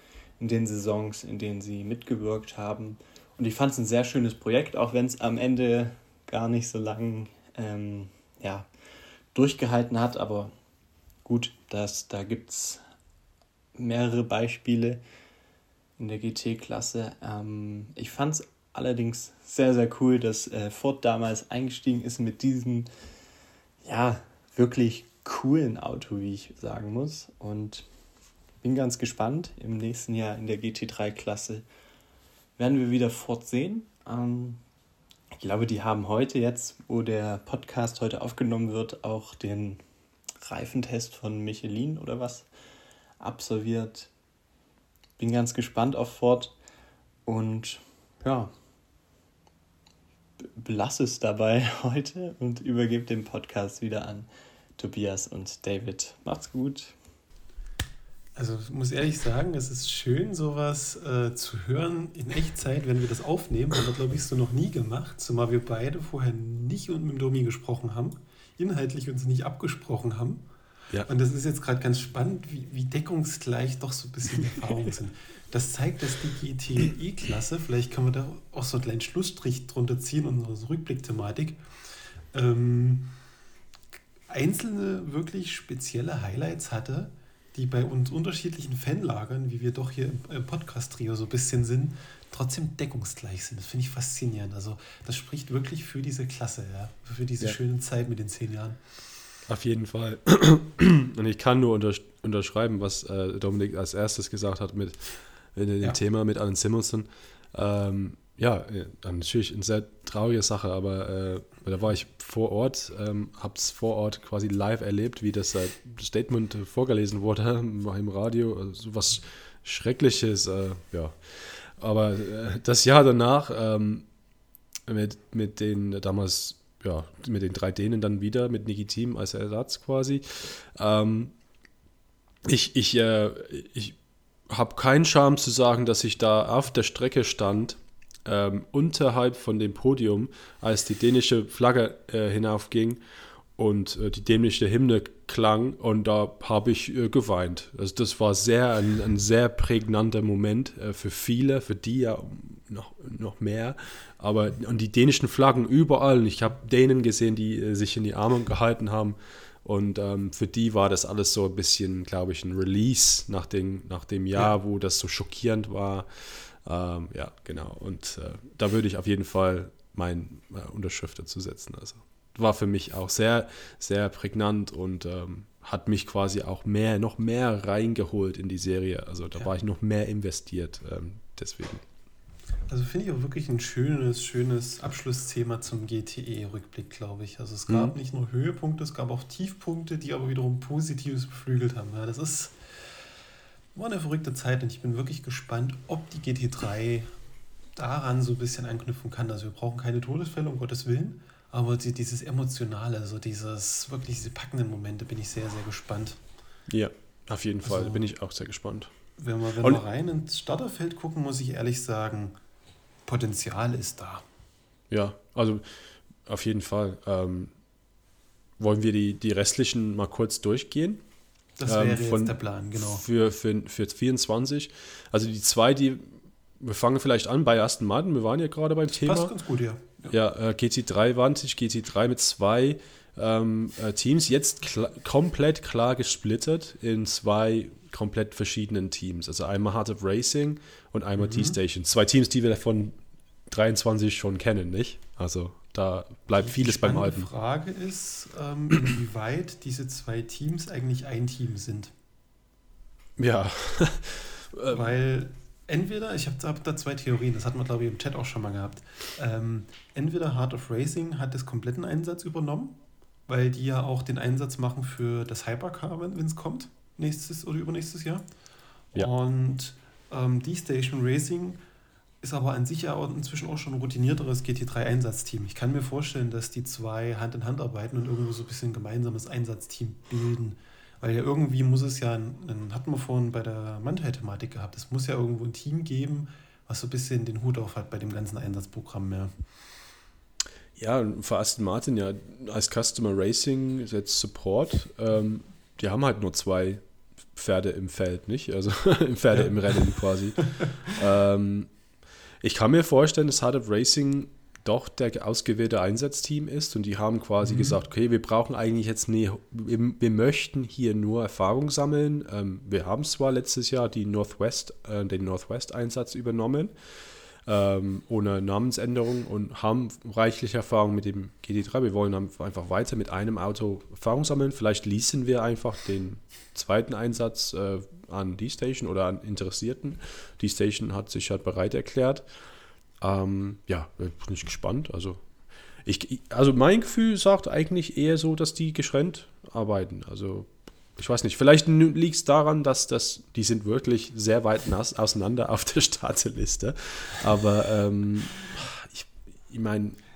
in den Saisons, in denen sie mitgewirkt haben. Und ich fand es ein sehr schönes Projekt, auch wenn es am Ende gar nicht so lang ähm, ja, durchgehalten hat. Aber gut, das, da gibt es mehrere Beispiele in der GT-Klasse. Ähm, ich fand es allerdings sehr, sehr cool, dass äh, Ford damals eingestiegen ist mit diesem, ja, wirklich coolen Auto, wie ich sagen muss. Und bin ganz gespannt. Im nächsten Jahr in der GT3-Klasse werden wir wieder Ford sehen. Ähm, ich glaube, die haben heute jetzt, wo der Podcast heute aufgenommen wird, auch den Reifentest von Michelin oder was absolviert. Bin ganz gespannt auf Ford und ja, belasse es dabei heute und übergebe den Podcast wieder an Tobias und David. Macht's gut. Also ich muss ehrlich sagen, es ist schön, sowas äh, zu hören in Echtzeit, wenn wir das aufnehmen. Haben wir, glaube ich, so noch nie gemacht, zumal wir beide vorher nicht mit dem Domi gesprochen haben, inhaltlich uns nicht abgesprochen haben. Ja. Und das ist jetzt gerade ganz spannend, wie, wie deckungsgleich doch so ein bisschen die Erfahrungen sind. Das zeigt, dass die GTE-Klasse, vielleicht kann man da auch so einen kleinen Schlussstrich drunter ziehen, unsere Rückblickthematik, ähm, einzelne wirklich spezielle Highlights hatte, die bei uns unterschiedlichen Fanlagern, wie wir doch hier im Podcast-Trio so ein bisschen sind, trotzdem deckungsgleich sind. Das finde ich faszinierend. Also das spricht wirklich für diese Klasse, ja, für diese ja. schöne Zeit mit den zehn Jahren. Auf jeden Fall. Und ich kann nur unterschreiben, was äh, Dominik als erstes gesagt hat mit in dem ja. Thema mit Alan Simonson. Ähm, ja, natürlich eine sehr traurige Sache, aber äh, da war ich vor Ort, ähm, habe es vor Ort quasi live erlebt, wie das äh, Statement vorgelesen wurde im Radio, also so was Schreckliches, äh, ja. Aber äh, das Jahr danach ähm, mit, mit den damals, ja, mit den drei Dänen dann wieder, mit Niki Team als Ersatz quasi. Ähm, ich, ich, äh, ich habe keinen Charme zu sagen, dass ich da auf der Strecke stand, ähm, unterhalb von dem Podium, als die dänische Flagge äh, hinaufging und äh, die dänische Hymne klang und da habe ich äh, geweint. Also das war sehr ein, ein sehr prägnanter Moment äh, für viele, für die ja noch, noch mehr. Aber und die dänischen Flaggen überall. Ich habe Dänen gesehen, die äh, sich in die Arme gehalten haben. Und ähm, für die war das alles so ein bisschen, glaube ich, ein Release nach, den, nach dem Jahr, ja. wo das so schockierend war. Ähm, ja, genau. Und äh, da würde ich auf jeden Fall meine äh, Unterschrift dazu setzen. Also war für mich auch sehr, sehr prägnant und ähm, hat mich quasi auch mehr, noch mehr reingeholt in die Serie. Also da ja. war ich noch mehr investiert. Ähm, deswegen. Also finde ich auch wirklich ein schönes, schönes Abschlussthema zum GTE-Rückblick, glaube ich. Also es gab mhm. nicht nur Höhepunkte, es gab auch Tiefpunkte, die aber wiederum Positives beflügelt haben. Ja, das ist war eine verrückte Zeit und ich bin wirklich gespannt, ob die GT3 daran so ein bisschen anknüpfen kann. Also wir brauchen keine Todesfälle, um Gottes Willen, aber die, dieses Emotionale, also dieses, wirklich diese packenden Momente, bin ich sehr, sehr gespannt. Ja, auf jeden Fall, also, bin ich auch sehr gespannt. Wenn wir, wenn wir rein ins Starterfeld gucken, muss ich ehrlich sagen, Potenzial ist da. Ja, also auf jeden Fall. Ähm, wollen wir die, die restlichen mal kurz durchgehen? Das wäre ähm, von, jetzt der Plan, genau. Für, für, für 24. Also die zwei, die, wir fangen vielleicht an bei Aston Martin, wir waren ja gerade beim das Thema. Passt ganz gut, ja. Ja, ja äh, GT3 Vantage, GT3 mit zwei ähm, äh, Teams, jetzt kl komplett klar gesplittet in zwei komplett verschiedenen Teams. Also einmal Heart of Racing und einmal mhm. T-Station. Zwei Teams, die wir von 23 schon kennen, nicht? Also da bleibt vieles beim Alten. Die Frage ist, ähm, inwieweit diese zwei Teams eigentlich ein Team sind. Ja. Weil entweder, ich habe hab da zwei Theorien, das hatten wir glaube ich im Chat auch schon mal gehabt. Ähm, entweder Heart of Racing hat das kompletten Einsatz übernommen, weil die ja auch den Einsatz machen für das Hypercar, wenn es kommt, nächstes oder übernächstes Jahr. Ja. Und ähm, die Station Racing ist aber an sich ja inzwischen auch schon ein routinierteres GT3-Einsatzteam. Ich kann mir vorstellen, dass die zwei Hand in Hand arbeiten und irgendwo so ein bisschen ein gemeinsames Einsatzteam bilden. Weil ja irgendwie muss es ja, ein, hatten wir vorhin bei der Mantai-Thematik gehabt, es muss ja irgendwo ein Team geben, was so ein bisschen den Hut auf hat bei dem ganzen Einsatzprogramm mehr. Ja, für Aston Martin ja als Customer Racing, jetzt Support, ähm, die haben halt nur zwei Pferde im Feld, nicht? Also Pferde ja. im Rennen quasi. ähm, ich kann mir vorstellen, dass Hard of Racing doch der ausgewählte Einsatzteam ist und die haben quasi mhm. gesagt, okay, wir brauchen eigentlich jetzt nie, wir, wir möchten hier nur Erfahrung sammeln. Ähm, wir haben zwar letztes Jahr die Northwest, äh, den Northwest-Einsatz übernommen, ähm, ohne Namensänderung und haben reichlich Erfahrung mit dem GT3. Wir wollen einfach weiter mit einem Auto Erfahrung sammeln. Vielleicht leasen wir einfach den zweiten Einsatz äh, an die Station oder an Interessierten. Die Station hat sich halt bereit erklärt. Ähm, ja, bin ich gespannt. Also, ich, also mein Gefühl sagt eigentlich eher so, dass die geschränkt arbeiten. Also ich weiß nicht, vielleicht liegt es daran, dass das, die sind wirklich sehr weit auseinander auf der Starteliste. Aber ähm, ich, ich meine.